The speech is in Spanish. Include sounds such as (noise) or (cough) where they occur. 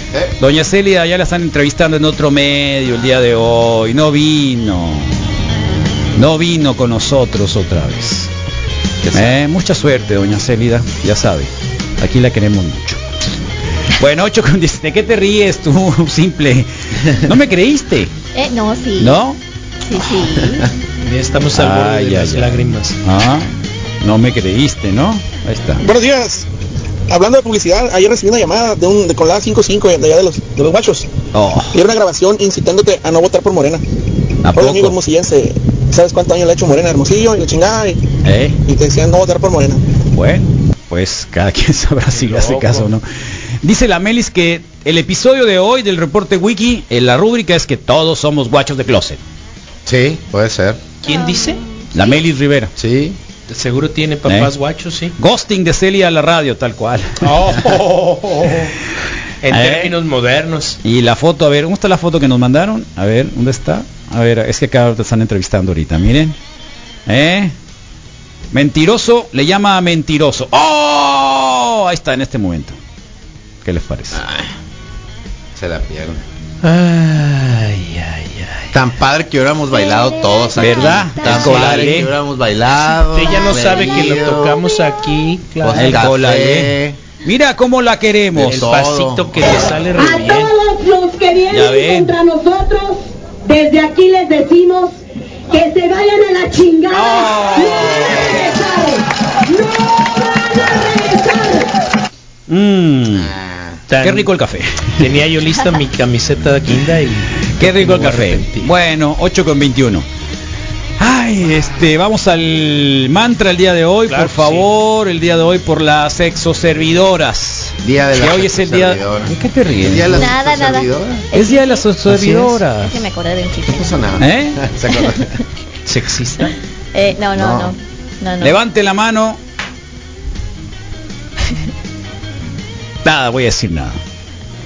Doña Celia ya la están entrevistando en otro medio el día de hoy. No vino. No vino con nosotros otra vez. Eh, mucha suerte, doña Célida, ya sabe. Aquí la queremos mucho. Bueno, 8 con 10. ¿De qué te ríes tú, (laughs) simple? ¿No me creíste? Eh, no, sí. ¿No? Sí, sí. Estamos al borde de las lágrimas. Ah, no me creíste, ¿no? Ahí está. Buenos días. Hablando de publicidad, ayer recibí una llamada de un de, con la 55 de allá de los, de los guachos. Oh, Y era una grabación incitándote a no votar por Morena. ¿A Hola, poco? amigo hermosillense. ¿Sabes cuántos años le ha hecho Morena a Hermosillo? Y la chingada. Y, eh, y te decían no votar por Morena. bueno, pues cada quien (laughs) sabrá si le hace loco. caso o no. Dice la Melis que el episodio de hoy del reporte wiki, en la rúbrica es que todos somos guachos de closet. Sí, puede ser. ¿Quién dice? La Melis Rivera. Sí. Seguro tiene papás Eh. guachos, sí. Ghosting de Celia a la radio, tal cual. Oh. (laughs) en Eh. términos modernos. Y la foto, a ver, ¿dónde está la foto que nos mandaron? A ver, ¿dónde está? A ver, es que acá te están entrevistando ahorita, miren. ¿Eh? Mentiroso le llama a mentiroso. ¡Oh! Ahí está en este momento. ¿Qué les parece? Se la pierden. Ay, ay, ay. Tan padre que hubiéramos bailado todos aquí. ¿Verdad? ¿eh? Tan El colalé. padre que hubiéramos bailado. Ella no sabe que lo bebido, tocamos aquí, claro. Pues, El café. colalé. Mira cómo la queremos. El pasito que le sale Ah, re A bien. todos los que Ya vienen ven. contra nosotros, desde aquí les decimos que se vayan a la Ah. chingada. No van a regresar. No van a regresar. Mm, Tan- qué rico el café. Tenía yo lista mi camiseta de quinda y... Qué rico el Me café. arrepentí. Bueno, 8 con 21. Ay, este, vamos al mantra el día de hoy, Claro por que favor, el día de hoy por las exoservidoras. Día de Que la hoy es el día. servidora. ¿De qué te ríes? El día de la Nada, nada. servidora. Es día de las Es exoservidoras. que me acordé de un chiste. No pasa nada. ¿Eh? (laughs) Se acordó. ¿Sexista? Eh, no, no, No. no. No, no. Levante la mano. Nada, voy a decir nada.